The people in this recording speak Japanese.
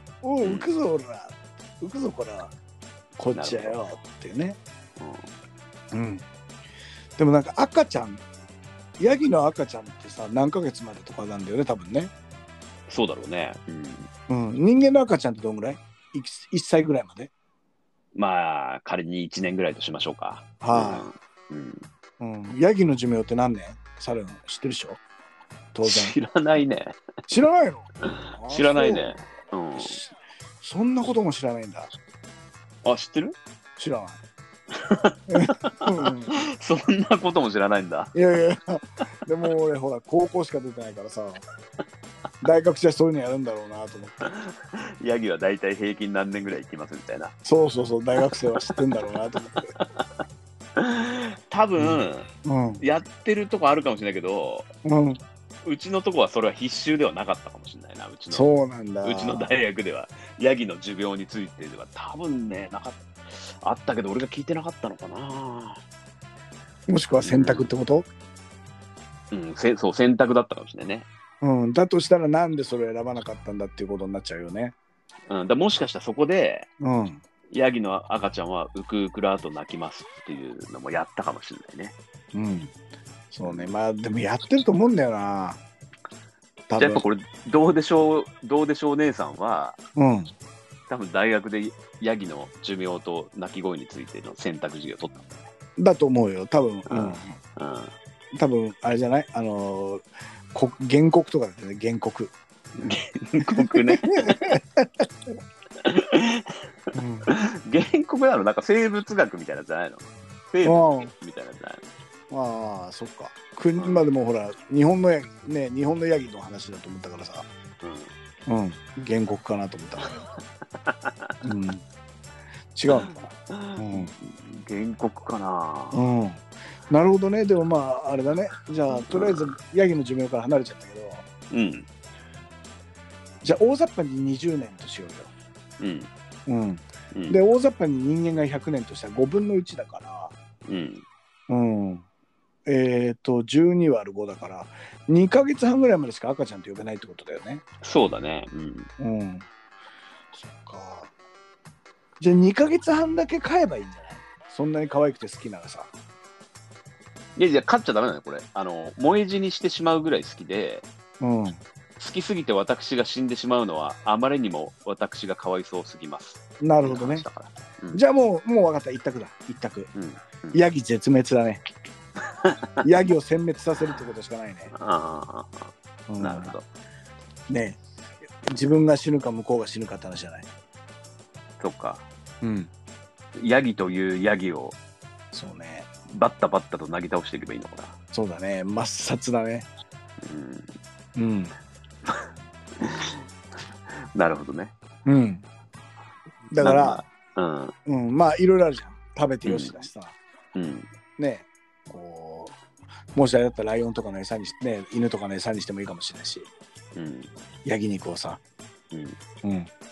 おう浮くぞ俺ら浮くぞこらこっちやなるよっていうねうんうんでもなんか赤ちゃんヤギの赤ちゃんってさ何ヶ月までとかなんだよね多分ね、そうだろうね。うん、うん、人間の赤ちゃんってどんぐらい 1, 歳ぐらいまでまあ、仮に1年ぐらいとしましょうか。。はいうん、うん、ヤギの寿命って何年サルン知ってるでしょ当然知らないね。知らないの 知らないね。うんあそうしそんなことも知らないんだあ、知ってる知ら ない、うんそんなことも知らないんだ。いやいやでも俺ほら高校しか出てないからさ大学生はそういうのやるんだろうなと思ってヤギは大体平均何年ぐらい行きますみたいな。そうそうそう大学生は知ってんだろうなと思って多分、うやってるとこあるかもしれないけど、ん、うん、うちのとこはそれは必修ではなかったかもしれないな、うちの。そうなんだうちの大学では、ヤギの寿命についてでは、多分ね、なかった。あったけど、俺が聞いてなかったのかな。もしくは選択ってこと、うん、せそう、選択だったかもしれないね。うん、だとしたらなんでそれを選ばなかったんだっていうことになっちゃうよねうん、だもしかしたらそこで、うんヤギの赤ちゃんはウクウクラと泣きますっていうのもやったかもしれないね。うんそうねまあでもやってると思うんだよな多じゃあやっぱこれ、どうでしょう、どうでしょう姉さんは、うん多分大学でヤギの寿命と鳴き声についての選択授業を取っだと思うよ多うん分、うん、たんだ。多分あれじゃないあのーこ原告とかだってね原告、うん。原告ね。うん、原告なのなんか生物学みたいなやつじゃないの生物学みたいなやつじゃないのああそっか国まあでもほら日本のヤギね日本のヤギの話だと思ったからさ、うんうん、原告かなと思ったから、うん、違うのかうん原告かな、なうんなるほどねでもまああれだねじゃあとりあえずヤギの寿命から離れちゃったけどうん、じゃあ大雑把に20年としようん、うよ、う、うんん、で大雑把に人間が100年としたら5分の1だからうん、うん。えっ、と、12割る5だから、2ヶ月半ぐらいまでしか赤ちゃんと呼べないってことだよね。そうだね、うん、うん。そっか。じゃあ2ヶ月半だけ飼えばいいんじゃないそんなに可愛くて好きならさ。いやいや勝っちゃダメなのよこれあの萌え死にしてしまうぐらい好きでうん。好きすぎて私が死んでしまうのはあまりにも私がかわいそうすぎますなるほどっねて。話だからうんじゃあもう、もう分かった。一択だ。一択。うんヤギ絶滅だ ね。ヤギを殲滅させるってことしかないね。あうあんなるほどねえ自分が死ぬか向こうが死ぬかって話じゃない。そっかうん。ヤギというヤギをそうね。バッタバッタとなぎ倒していけばいいのかなそうだね。抹殺だね。うんうん。なるほどねうん。だから、なんだうん、まあいろいろあるじゃん。食べてよしだしさ、うんうんねえこう、もしあれだったらライオンとかの餌にしね、犬とかの餌にしてもいいかもしれないし、うんヤギ肉をさ。うんうん。